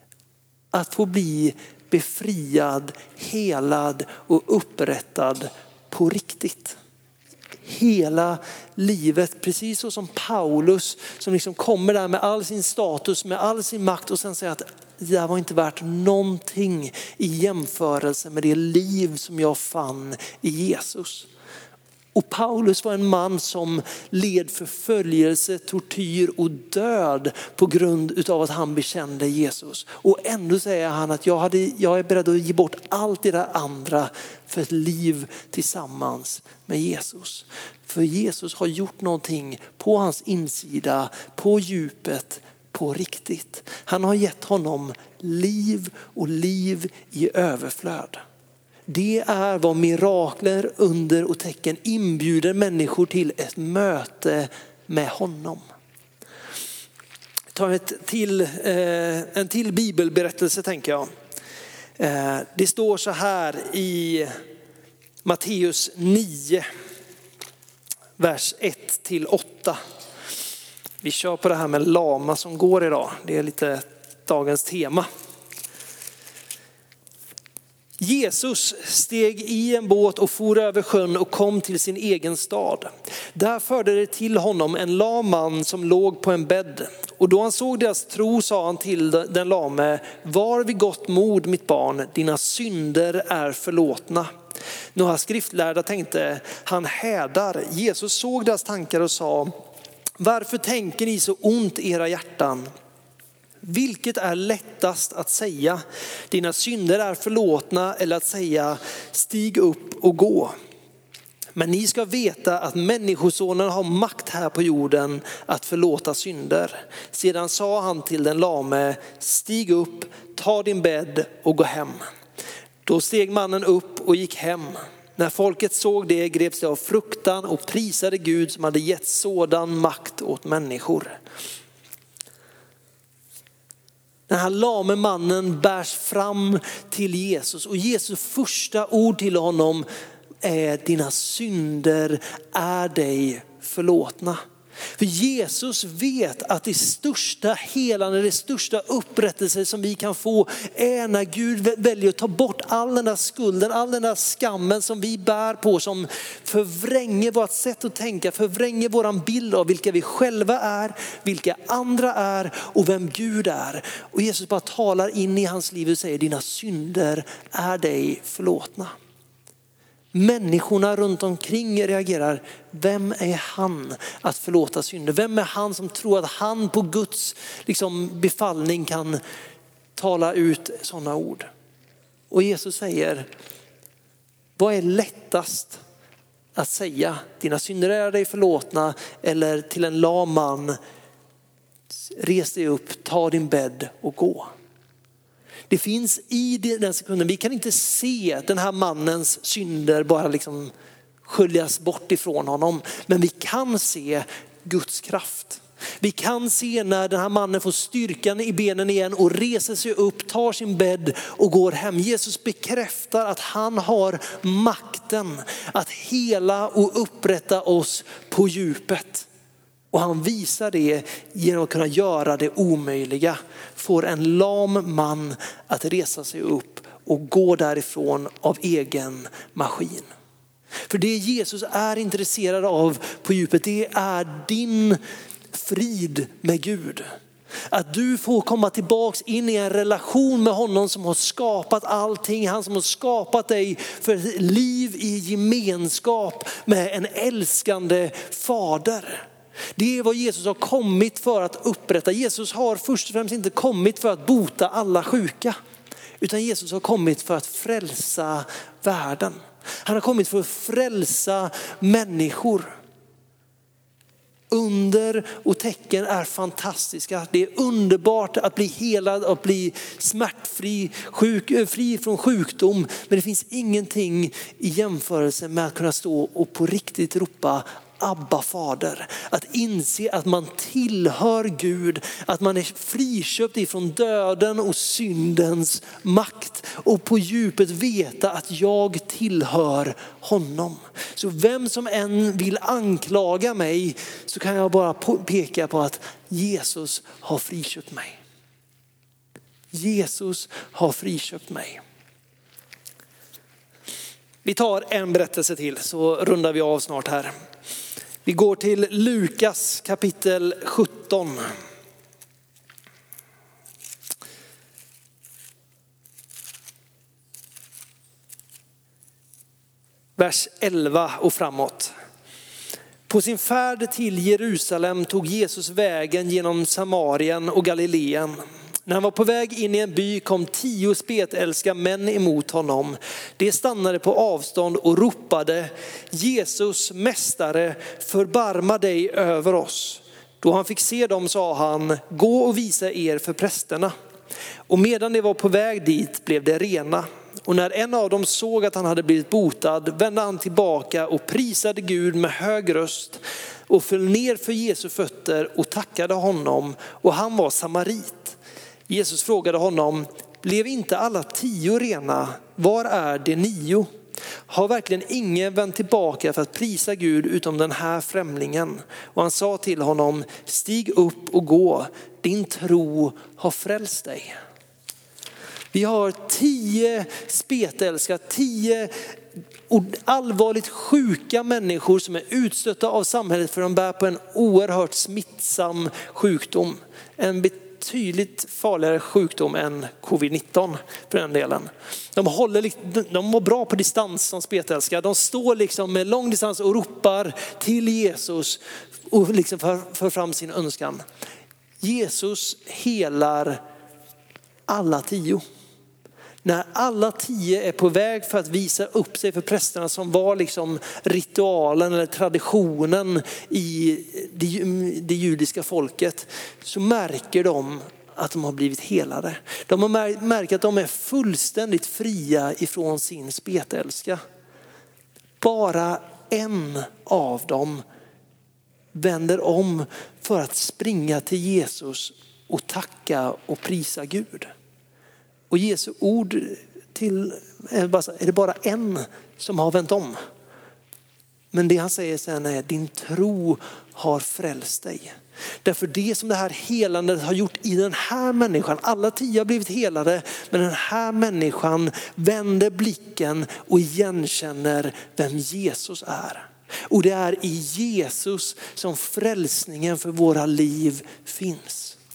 Att få bli befriad, helad och upprättad på riktigt. Hela livet, precis så som Paulus som liksom kommer där med all sin status, med all sin makt och sen säger att det här var inte värt någonting i jämförelse med det liv som jag fann i Jesus. Och Paulus var en man som led förföljelse, tortyr och död på grund av att han bekände Jesus. Och ändå säger han att jag, hade, jag är beredd att ge bort allt det där andra för ett liv tillsammans med Jesus. För Jesus har gjort någonting på hans insida, på djupet, på riktigt. Han har gett honom liv och liv i överflöd. Det är vad mirakler, under och tecken inbjuder människor till ett möte med honom. Ta tar ett till, eh, en till bibelberättelse tänker jag. Eh, det står så här i Matteus 9, vers 1 till 8. Vi kör på det här med lama som går idag. Det är lite dagens tema. Jesus steg i en båt och for över sjön och kom till sin egen stad. Där förde det till honom en lam man som låg på en bädd. Och då han såg deras tro sa han till den lame, var vid gott mod mitt barn, dina synder är förlåtna. Några skriftlärda tänkte, han hädar. Jesus såg deras tankar och sa, varför tänker ni så ont i era hjärtan? Vilket är lättast att säga, dina synder är förlåtna eller att säga, stig upp och gå. Men ni ska veta att människosonen har makt här på jorden att förlåta synder. Sedan sa han till den lame, stig upp, ta din bädd och gå hem. Då steg mannen upp och gick hem. När folket såg det greps de av fruktan och prisade Gud som hade gett sådan makt åt människor. Den här lame mannen bärs fram till Jesus och Jesus första ord till honom är dina synder är dig förlåtna. För Jesus vet att det största helande, det största upprättelse som vi kan få är när Gud väljer att ta bort all den där skulden, all den där skammen som vi bär på som förvränger vårt sätt att tänka, förvränger våran bild av vilka vi själva är, vilka andra är och vem Gud är. Och Jesus bara talar in i hans liv och säger dina synder är dig förlåtna. Människorna runt omkring reagerar, vem är han att förlåta synder? Vem är han som tror att han på Guds liksom, befallning kan tala ut sådana ord? Och Jesus säger, vad är lättast att säga? Dina synder är dig förlåtna eller till en lam man, res dig upp, ta din bädd och gå. Det finns i den sekunden, vi kan inte se den här mannens synder bara liksom sköljas bort ifrån honom. Men vi kan se Guds kraft. Vi kan se när den här mannen får styrkan i benen igen och reser sig upp, tar sin bädd och går hem. Jesus bekräftar att han har makten att hela och upprätta oss på djupet. Och han visar det genom att kunna göra det omöjliga. Får en lam man att resa sig upp och gå därifrån av egen maskin. För det Jesus är intresserad av på djupet, det är din frid med Gud. Att du får komma tillbaks in i en relation med honom som har skapat allting. Han som har skapat dig för ett liv i gemenskap med en älskande fader. Det är vad Jesus har kommit för att upprätta. Jesus har först och främst inte kommit för att bota alla sjuka. Utan Jesus har kommit för att frälsa världen. Han har kommit för att frälsa människor. Under och tecken är fantastiska. Det är underbart att bli helad, att bli smärtfri, sjuk, eh, fri från sjukdom. Men det finns ingenting i jämförelse med att kunna stå och på riktigt ropa Abba fader. Att inse att man tillhör Gud, att man är friköpt ifrån döden och syndens makt. Och på djupet veta att jag tillhör honom. Så vem som än vill anklaga mig så kan jag bara peka på att Jesus har friköpt mig. Jesus har friköpt mig. Vi tar en berättelse till så rundar vi av snart här. Vi går till Lukas kapitel 17. Vers 11 och framåt. På sin färd till Jerusalem tog Jesus vägen genom Samarien och Galileen. När han var på väg in i en by kom tio spetälska män emot honom. De stannade på avstånd och ropade Jesus mästare förbarma dig över oss. Då han fick se dem sa han gå och visa er för prästerna. Och medan de var på väg dit blev de rena. Och när en av dem såg att han hade blivit botad vände han tillbaka och prisade Gud med hög röst och föll ner för Jesu fötter och tackade honom och han var samarit. Jesus frågade honom, blev inte alla tio rena? Var är de nio? Har verkligen ingen vänt tillbaka för att prisa Gud utom den här främlingen? Och han sa till honom, stig upp och gå, din tro har frälst dig. Vi har tio spetälska, tio allvarligt sjuka människor som är utstötta av samhället för de bär på en oerhört smittsam sjukdom. En betydligt farligare sjukdom än covid-19 för den delen. De, håller, de mår bra på distans som spetälska. De står liksom med lång distans och ropar till Jesus och liksom för, för fram sin önskan. Jesus helar alla tio. När alla tio är på väg för att visa upp sig för prästerna som var liksom ritualen eller traditionen i det, judiska folket så märker de att de har blivit helade. De har märkt att de är fullständigt fria ifrån sin spetälska. Bara en av dem vänder om för att springa till Jesus och tacka och prisa Gud. Och Jesu ord till, är det bara en som har vänt om? Men det han säger sen är din tro har frälst dig. Därför det som det här helandet har gjort i den här människan, alla tio har blivit helade, men den här människan vänder blicken och igenkänner vem Jesus är. Och det är i Jesus som frälsningen för våra liv finns.